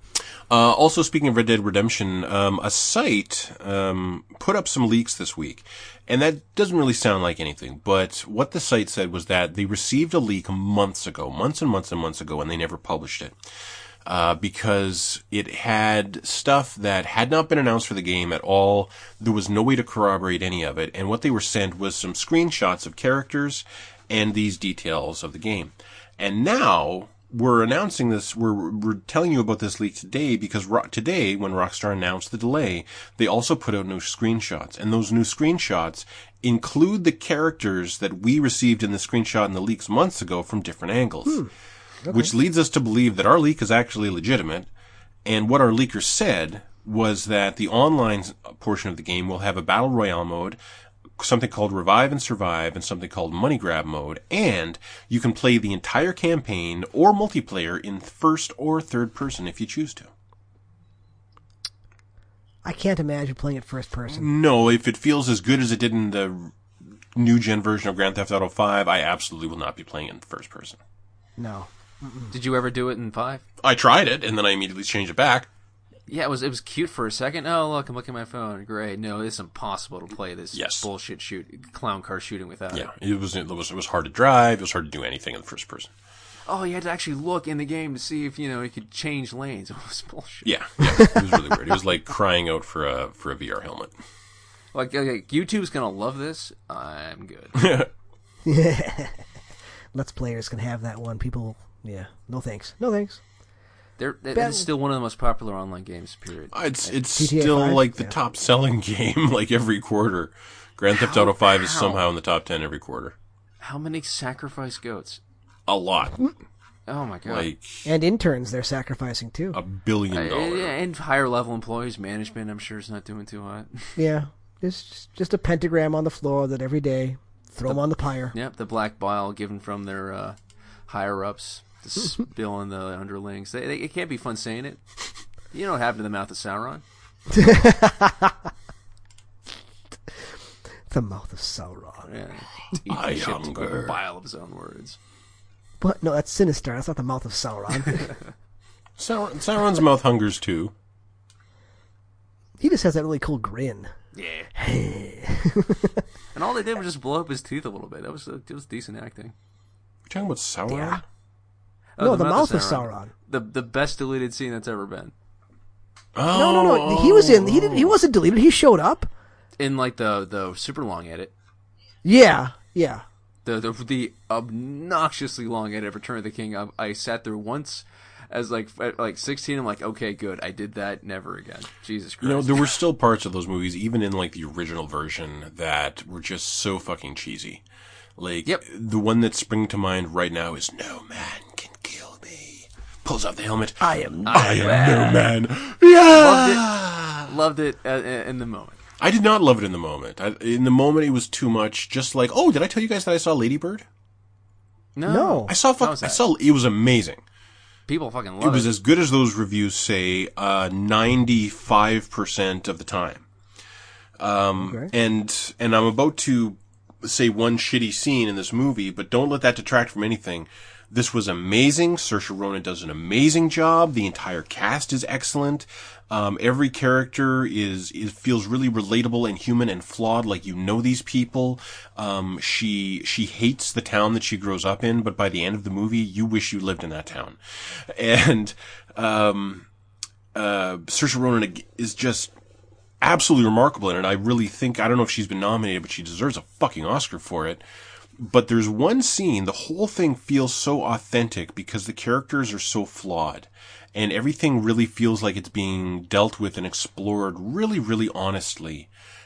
Uh, also, speaking of Red Dead Redemption, um, a site um, put up some leaks this week, and that doesn't really sound like anything. But what the site said was that they received a leak months ago, months and months and months ago, and they never published it uh, because it had stuff that had not been announced for the game at all. There was no way to corroborate any of it, and what they were sent was some screenshots of characters and these details of the game. And now we're announcing this, we're, we're telling you about this leak today because ro- today, when Rockstar announced the delay, they also put out new screenshots. And those new screenshots include the characters that we received in the screenshot in the leaks months ago from different angles. Which leads us to believe that our leak is actually legitimate. And what our leaker said was that the online s- portion of the game will have a battle royale mode, something called revive and survive, and something called money grab mode, and you can play the entire campaign or multiplayer in first or third person if you choose to. I can't imagine playing it first person. No, if it feels as good as it did in the new gen version of Grand Theft Auto 5, I absolutely will not be playing it in first person. No. Did you ever do it in five? I tried it and then I immediately changed it back. Yeah, it was it was cute for a second. Oh look, I'm looking at my phone. Great. No, it's impossible to play this Yes. bullshit shoot clown car shooting without it. Yeah, it was it was it was hard to drive. It was hard to do anything in the first person. Oh, you had to actually look in the game to see if you know you could change lanes. It was bullshit. Yeah, yeah, it was really weird. It was like crying out for a for a VR helmet. Like, like YouTube's gonna love this. I'm good. Let's players can have that one. People, yeah. No thanks. No thanks. They're, it- Battle- it's still one of the most popular online games. Period. Uh, It's it's GTA still 5? like the Yeah. top selling game like every quarter. Grand Theft Auto 5 is somehow in the top 10 every quarter. How many sacrifice goats? A lot. Hmm. Oh my god. Like And interns they're sacrificing too. a billion Uh, dollars. yeah, and higher level employees, management. I'm sure is not doing too hot. Yeah. Just just a pentagram on the floor that every day throw them on the pyre. yep, the black bile given from their uh, higher ups to spill on the underlings. They, they, it can't be fun saying it. You know what happened to the mouth of Sauron? The mouth of Sauron. Yeah, I shit to hunger. a bile of his own words. What? No, that's sinister. That's not the mouth of Sauron. Sauron, Sauron's mouth hungers too. he just has that really cool grin. Yeah. and all they did was just blow up his teeth a little bit. That was uh, that was decent acting. You talking about Sauron? Yeah. Oh, no, the, mouth of Sauron. The the best deleted scene that's ever been. Oh, No, no, no. He was in. He didn't. He wasn't deleted. He showed up. In like the the super long edit. Yeah. Yeah. the the, the obnoxiously long edit of Return of the King. I, I sat through once as like at, like sixteen. I'm like, okay, good. I did that. Never again. Jesus You Christ. know, there were still parts of those movies, even in like the original version, that were just so fucking cheesy. Like Yep. the one that's springing to mind right now is "No man can kill me." Pulls off the helmet. I am. Ah, I am no man. Yeah. Loved it uh, uh, in the moment. I did not love it in the moment. I, in the moment, it was too much. Just like, oh, did I tell you guys that I saw Ladybird? No, No. I saw. Fuck, was I that? saw. It was amazing. people fucking it love was it. as good as those reviews say uh, 95% of the time um, Okay. and and i'm about to say one shitty scene in this movie but don't let that detract from anything this was amazing Saoirse Ronan does an amazing job the entire cast is excellent um, every character is, is feels really relatable and human and flawed like you know these people um, she she hates the town that she grows up in but by the end of the movie you wish you lived in that town and um, uh, Saoirse Ronan ag- is just absolutely remarkable in it. I really think I don't know if she's been nominated, but she deserves a fucking Oscar for it. But there's one scene, the whole thing feels so authentic because the characters are so flawed. And everything really feels like it's being dealt with and explored really, really honestly.